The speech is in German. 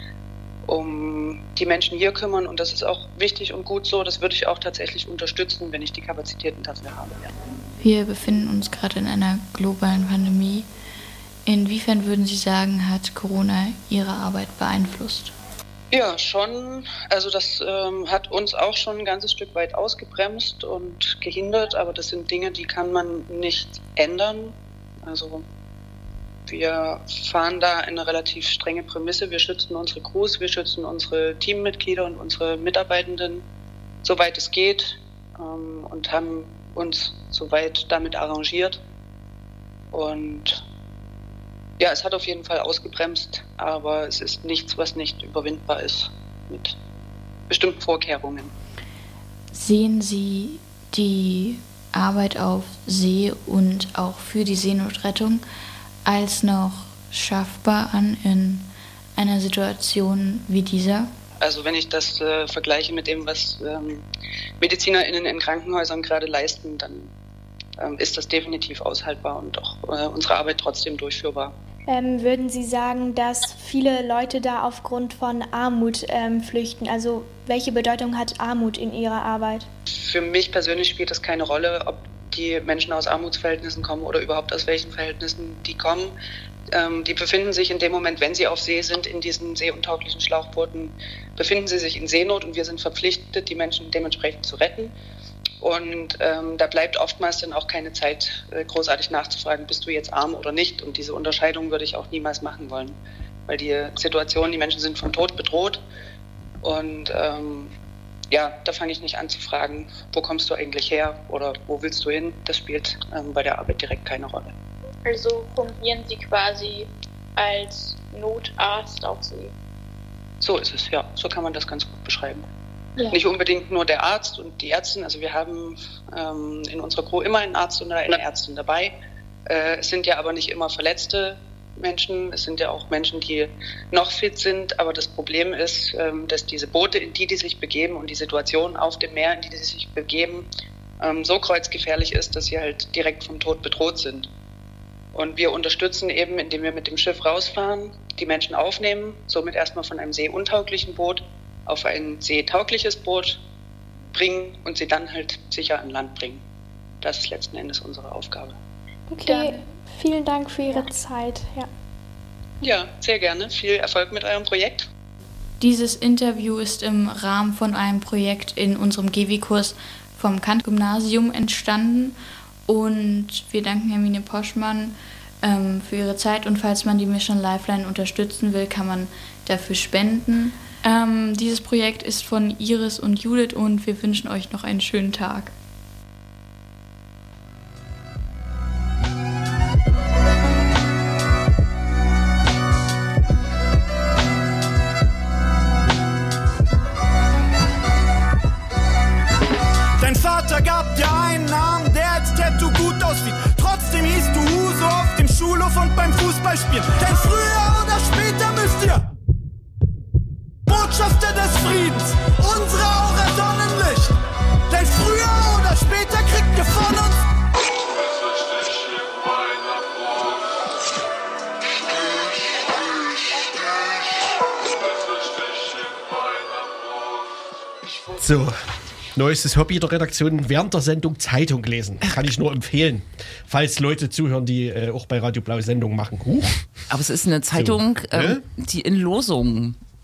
um die Menschen hier kümmern und das ist auch wichtig und gut so. Das würde ich auch tatsächlich unterstützen, wenn ich die Kapazitäten dafür habe. Ja. Wir befinden uns gerade in einer globalen Pandemie. Inwiefern würden Sie sagen, hat Corona Ihre Arbeit beeinflusst? Ja, schon. Also das ähm, hat uns auch schon ein ganzes Stück weit ausgebremst und gehindert, aber das sind Dinge, die kann man nicht ändern. Also wir fahren da eine relativ strenge Prämisse. Wir schützen unsere Crews, wir schützen unsere Teammitglieder und unsere Mitarbeitenden, soweit es geht, ähm, und haben uns soweit damit arrangiert. Und ja, es hat auf jeden Fall ausgebremst, aber es ist nichts, was nicht überwindbar ist mit bestimmten Vorkehrungen. Sehen Sie die Arbeit auf See und auch für die Seenotrettung als noch schaffbar an in einer Situation wie dieser? Also wenn ich das äh, vergleiche mit dem, was ähm, MedizinerInnen in Krankenhäusern gerade leisten, dann ähm, ist das definitiv aushaltbar und auch äh, unsere Arbeit trotzdem durchführbar. Ähm, würden Sie sagen, dass viele Leute da aufgrund von Armut ähm, flüchten? Also welche Bedeutung hat Armut in Ihrer Arbeit? Für mich persönlich spielt das keine Rolle, ob die Menschen aus Armutsverhältnissen kommen oder überhaupt aus welchen Verhältnissen die kommen. Ähm, die befinden sich in dem Moment, wenn sie auf See sind, in diesen seeuntauglichen Schlauchbooten, befinden sie sich in Seenot und wir sind verpflichtet, die Menschen dementsprechend zu retten. Und ähm, da bleibt oftmals dann auch keine Zeit, äh, großartig nachzufragen, bist du jetzt arm oder nicht. Und diese Unterscheidung würde ich auch niemals machen wollen, weil die Situation, die Menschen sind vom Tod bedroht. Und ähm, ja, da fange ich nicht an zu fragen, wo kommst du eigentlich her oder wo willst du hin. Das spielt ähm, bei der Arbeit direkt keine Rolle. Also fungieren sie quasi als Notarzt auf See. So ist es, ja. So kann man das ganz gut beschreiben. Ja. Nicht unbedingt nur der Arzt und die Ärztin. Also wir haben ähm, in unserer Crew immer einen Arzt oder eine Ärztin dabei. Äh, es sind ja aber nicht immer verletzte Menschen. Es sind ja auch Menschen, die noch fit sind. Aber das Problem ist, ähm, dass diese Boote, in die die sich begeben und die Situation auf dem Meer, in die die sich begeben, ähm, so kreuzgefährlich ist, dass sie halt direkt vom Tod bedroht sind. Und wir unterstützen eben, indem wir mit dem Schiff rausfahren, die Menschen aufnehmen, somit erstmal von einem seeuntauglichen Boot auf ein seetaugliches Boot bringen und sie dann halt sicher an Land bringen. Das ist letzten Endes unsere Aufgabe. Okay, vielen Dank für Ihre Zeit. Ja. Ja, sehr gerne. Viel Erfolg mit eurem Projekt. Dieses Interview ist im Rahmen von einem Projekt in unserem GW-Kurs vom Kant-Gymnasium entstanden. Und wir danken Hermine Poschmann ähm, für ihre Zeit. Und falls man die Mission Lifeline unterstützen will, kann man dafür spenden. Ähm, dieses Projekt ist von Iris und Judith und wir wünschen euch noch einen schönen Tag. Dein Vater gab dir einen Namen, der als Tattoo gut aussieht. Trotzdem hieß du Huso auf dem Schulhof und beim Fußballspielen. Denn früher oder später müsst ihr Botschafter des Friedens, unsere Aura Sonnenlicht. Denn früher oder später kriegt ihr von uns So, neuestes Hobby der Redaktion während der Sendung Zeitung lesen. Kann ich nur empfehlen, falls Leute zuhören, die äh, auch bei Radio Blau Sendungen machen. Huch. Aber es ist eine Zeitung, ähm, ne? die in Losungen